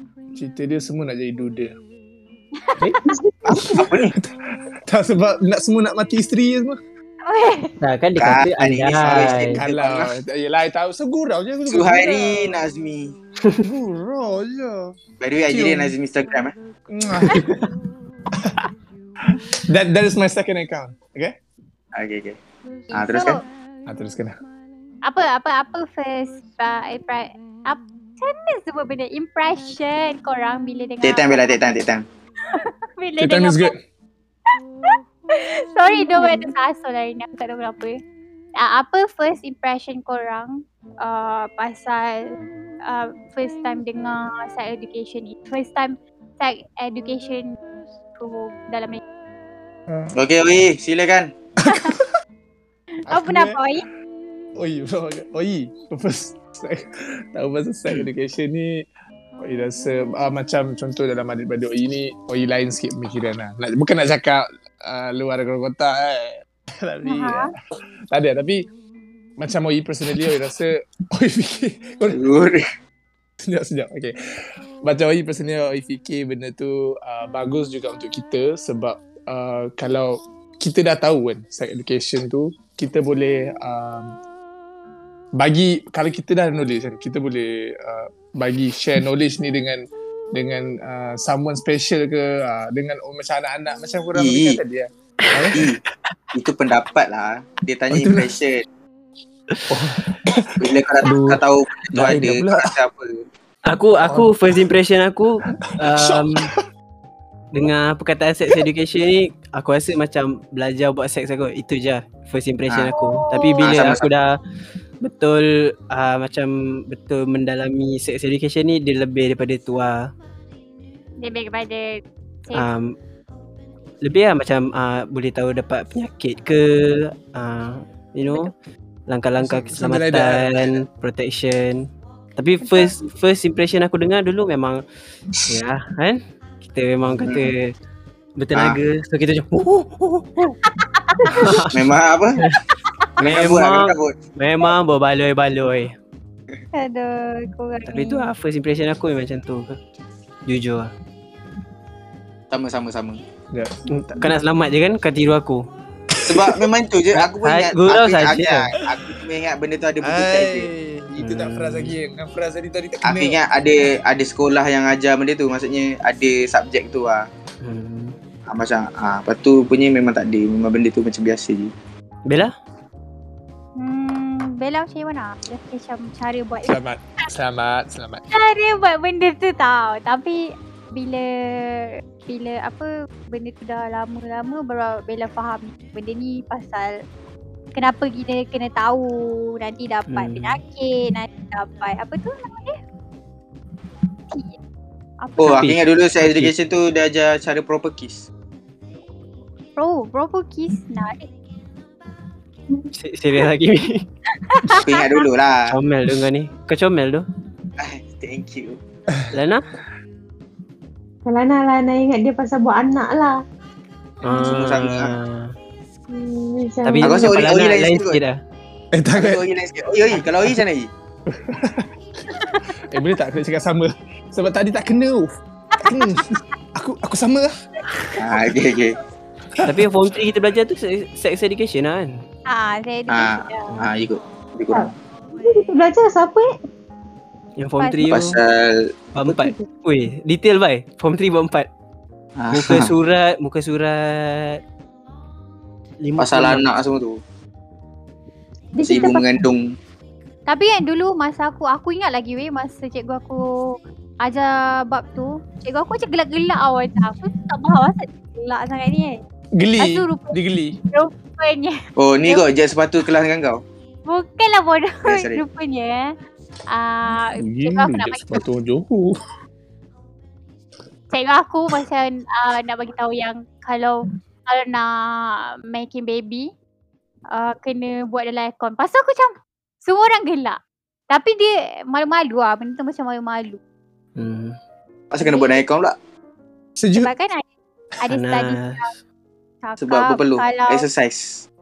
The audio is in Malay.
Cerita dia semua nak jadi duda. Apa ni? Tak sebab nak semua nak mati isteri je semua. Eh, nah, kan dia kata Ah, ini salah andai isteri. Kalau yelah I tahu segurau je aku tu. Suhairi lah. Nazmi. Gurau je. By the way, I jadi Nazmi Instagram eh. Mwah. that that is my second account. Okay? Okay, okay. Ah, teruskan. So, Ah teruskan. apa apa apa first uh, impre- apa macam mana sebut benda impression korang bila dengar Take time Bella, take time, take time. bila The dengar time is good. sorry don't Hmm. wear the tassel hari ni lah aku tak tahu kenapa uh, apa first impression korang uh, pasal uh, first time dengar sex education ni first time sex education tu dalam Malaysia Ah. Okay, okay. Silakan. apa Aku nak boy Oi, bro. Oi. Purpose. Tahu pasal sex education ni Oi rasa ah, macam contoh dalam adik-beradik Oi ni Oi lain sikit pemikiran lah nak, Bukan nak cakap uh, luar kota eh Tapi eh, Aha. Tak ada tapi Macam Oi personally Oi rasa Oi fikir Kau Good. Sekejap, sekejap. Okay. Macam Oi personally, Oi fikir benda tu uh, bagus juga untuk kita sebab uh, kalau kita dah tahu kan sex education tu, kita boleh um, bagi, kalau kita dah knowledge kan, kita boleh uh, bagi share knowledge ni dengan dengan uh, someone special ke, uh, dengan oh, macam anak-anak macam korang Ih. kata tadi kan. Eh, itu pendapat lah. Dia tanya Oh, itulah. impression. Bila kau, dah, kau tahu benda tu lain ada, dia pula. kau rasa apa? aku aku first impression aku um, dengar perkataan sex education ni aku rasa macam belajar buat seks aku itu je lah first impression Ah. aku tapi bila Ah, sama-sama. aku dah betul uh, macam betul mendalami sex education ni dia lebih daripada tu lah lebih kepada Ah. um, lebih lah macam uh, boleh tahu dapat penyakit ke uh, you know langkah-langkah Something like that. keselamatan protection tapi first first impression aku dengar dulu memang ya kan kita memang kata bertenaga so kita macam "Oh, oh, oh, oh." Memang apa? Memang buat, Memang. memang buat. memang berbaloi-baloi aduh korang tapi tu lah first impression aku memang macam tu jujur lah Sama, sama, sama. kau nak selamat je kan kau tiru aku Sebab memang tu je, aku pun Hai, ingat. gurau aku, aku, saja. aku cuma ingat benda tu ada betul tak ada. Hai. Itu tak Fraz lagi. Dengan Fraz tadi tadi tak Aku kena. ingat ada ada sekolah yang ajar benda tu. Maksudnya ada subjek tu lah. hmm. Ah, macam ah, lepas tu punya memang tak ada. Memang benda tu macam biasa je. Bella hmm, Bella macam mana Dia macam cara buat Selamat, selamat, selamat. cara buat benda tu tau Tapi bila bila apa benda tu dah lama-lama baru Bella faham benda ni pasal kenapa kita kena tahu nanti dapat Hmm. hmm. penyakit nanti dapat apa tu nama dia T- apa Oh, nama? aku ingat dulu sex Tapi- education tu dia ajar cara proper kiss. bro bro kiss narik Se- serius lagi Aku ingat dulu lah. comel tu kau ni kau comel tu Thank you. Lana Lana, Lana lah, ingat dia pasal buat anak lah. Semua Ah. sama Hmm, macam Tapi Aku aku rasa rasa ori- lain, ori lain lain sikit lah. sikit dah. Eh tak Kalau Oi lain sikit. Oi, Oi, kalau Oi macam mana Oi? Eh boleh tak kita cakap sama? Sebab tadi tak kena. Uf. Tak kena. aku aku sama lah. Ah, okay, okay. lah. Tapi form 3 kita belajar tu se- sex education lah kan. ah saya tu Ah. dah Ah, ikut. Lebih kurang. Kita belajar siapa eh? Yang form 3 tu Pasal bab 4. Weh, detail bai. Form 3 bab 4. ah, Muka surat, muka surat. Lima pasal puluh. anak semua tu. Dia Si cerita ibu pasal mengandung. Tapi kan dulu masa aku, aku ingat lagi weh masa cikgu aku ajar bab tu. Cikgu aku macam gelak-gelak awal macam. Aku tak faham asal dia gelak sangat ni kan. Geli. Lepas tu rupa- Dia geli. Rupa rupanya. Oh ni kot je sepatu kelas dengan kau. Bukanlah bodoh Eh, sorry. rupanya eh. Ah, Gila cakap aku nak je bagi sepatu orang Johor. cikgu aku macam uh, nak bagi tahu yang kalau kalau nak making baby uh, kena buat dalam aircon. Pasal aku macam semua orang gelak. Tapi dia malu-malu lah. Benda tu macam malu-malu. Hmm. Masa kena buat naik kau pula Sejuk. Sebab kan ada, ada study Panas. cakap sebab berpeluh kalau exercise.